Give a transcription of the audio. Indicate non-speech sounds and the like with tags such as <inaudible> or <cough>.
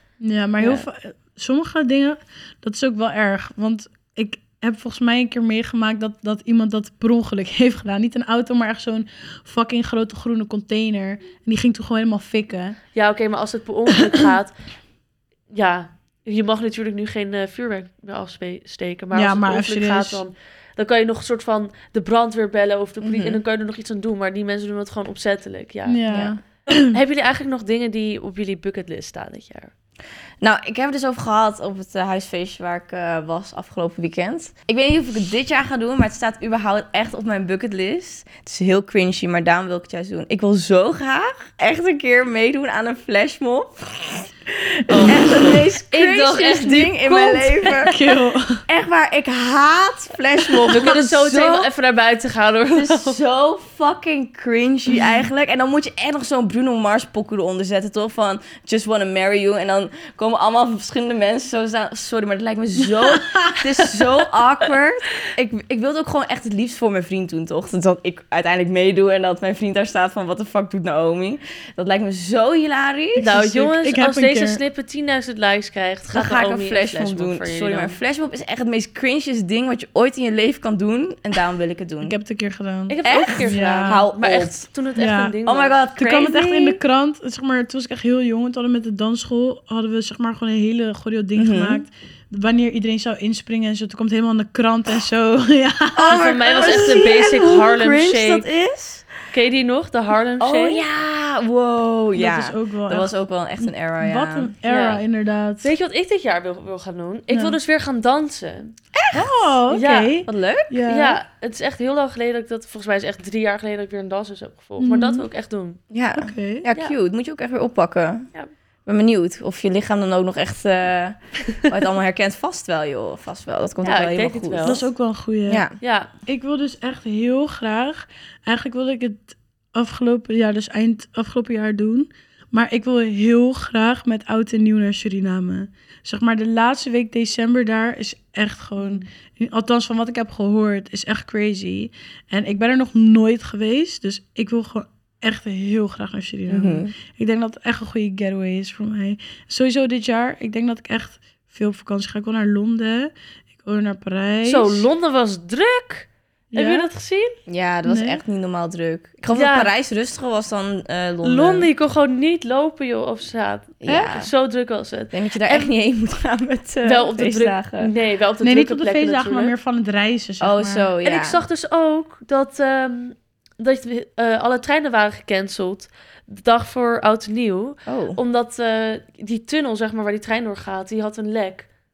Ja, maar heel Ja. veel, sommige dingen, dat is ook wel erg. Want ik heb volgens mij een keer meegemaakt dat, dat iemand dat per ongeluk <laughs> heeft gedaan. Niet een auto, maar echt zo'n fucking grote groene container. En die ging toen gewoon helemaal fikken. Ja, oké, maar als het per <coughs> ongeluk gaat, ja, je mag natuurlijk nu geen eh, vuurwerk meer afsteken. Maar Ja, als het maar per even ongeluk dus gaat, serieus. dan, dan kan je nog een soort van de brandweer bellen of de politie. Mhm. En dan kan je er nog iets aan doen. Maar die mensen doen het gewoon opzettelijk. Ja. Ja. ja. Hebben jullie eigenlijk nog dingen die op jullie bucketlist staan dit jaar? Nou, ik heb het dus over gehad op het eh, huisfeestje waar ik eh, was afgelopen weekend. Ik weet niet of ik het dit jaar ga doen, maar het staat überhaupt echt op mijn bucketlist. Het is heel cringy, maar daarom wil ik het juist doen. Ik wil zo graag echt een keer meedoen aan een flashmob. echt het meest Oh. Ik dacht craziest echt, die ding in mijn komt leven. <laughs> <laughs> Kill. Echt waar, ik haat flashmobs. We kunnen zo, meteen wel Oh, zo even naar buiten gaan hoor. <laughs> Nou, Het is zo fucking cringy eigenlijk. En dan moet je echt nog zo'n Bruno Mars pokoe eronder zetten, toch? Van Just Wanna Marry You. En dan komen allemaal verschillende mensen zo staan. Sorry, maar dat lijkt me <laughs> zo... het is zo awkward. Ik, ik wilde ook gewoon echt het liefst voor mijn vriend doen, toch? Dat ik uiteindelijk meedoe en dat mijn vriend daar staat van... Wat de fuck doet Naomi? Dat lijkt me zo hilarisch. Nou Precies. jongens, Ik heb als een deze keer- slipper 10.000 likes krijgt, Dan gaat ga ik Naomi een flashmob doen. voor jullie Sorry, maar doen. een flashmob is echt het meest cringiest ding... wat je ooit in je leven kan doen. En daarom wil ik het doen. Ik heb het een keer gedaan. Ik heb het ook een Echt? keer Ja. gedaan. Hou maar op. echt, toen het echt Ja. een ding was. Oh my god, Toen kwam het echt in de crazy. krant. Zeg maar, toen was ik echt heel jong. Toen hadden we met de dansschool hadden we zeg maar gewoon een hele choreo ding Mhm. gemaakt. Wanneer iedereen zou inspringen en zo. Toen komt het helemaal in de krant en zo. <laughs> ja. Oh voor my mij God, was echt de zie je basic hoe Harlem cringe Shake. dat is? Ken je die nog? De Harlem Shake? Oh ja, wow, ja. Dat is ook wel Dat echt- was ook wel echt een era, ja. Wat een era, Ja. inderdaad. Weet je wat ik dit jaar wil, wil gaan doen? Ik Nou. wil dus weer gaan dansen. Oh, oké. Ja. Wat leuk. Ja. Ja. het is echt heel lang geleden dat ik dat... Volgens mij is echt drie jaar geleden dat ik weer een dansles heb gevolgd. Maar Mhm. dat wil ik echt doen. Ja. Oké. ja, Ja. cute. Moet je ook echt weer oppakken. Ja. Ik ben benieuwd of je lichaam dan ook nog echt eh, het allemaal herkent. Vast wel, joh. Vast wel. Dat komt Ja, ook wel ik helemaal denk goed. het wel. Dat is ook wel een goede. Ja. Ja, Ik wil dus echt heel graag. Eigenlijk wilde ik het afgelopen jaar, dus eind afgelopen jaar doen. Maar ik wil heel graag met oud en nieuw naar Suriname. Zeg maar, de laatste week december daar is echt gewoon. Althans, van wat ik heb gehoord, is echt crazy. En ik ben er nog nooit geweest. Dus ik wil gewoon echt heel graag naar Suriname. Mhm. Ik denk dat het echt een goede getaway is voor mij. Sowieso dit jaar. Ik denk dat ik echt veel op vakantie ga. Ik wil naar Londen. Ik wil naar Parijs. zo, Londen was druk. Ja. Heb je dat gezien? Ja, dat was Nee. echt niet normaal druk. Ik geloof Ja. dat Parijs rustiger was dan eh, Londen. Londen. je kon gewoon niet lopen joh, op straat. Ja. Echt? Zo druk was Ik het. denk dat je daar En- echt niet heen moet gaan met eh wel op de feestdagen. druk... Nee, wel op de Nee, niet drukke op de plekken feestdagen, maar natuurlijk. meer van het reizen. Zeg Oh, maar. zo, ja. En ik zag dus ook dat, ehm, dat eh, alle treinen waren gecanceld. De dag voor oud en nieuw. Oh. Omdat eh, die tunnel, zeg maar, waar die trein door gaat, die had een lek.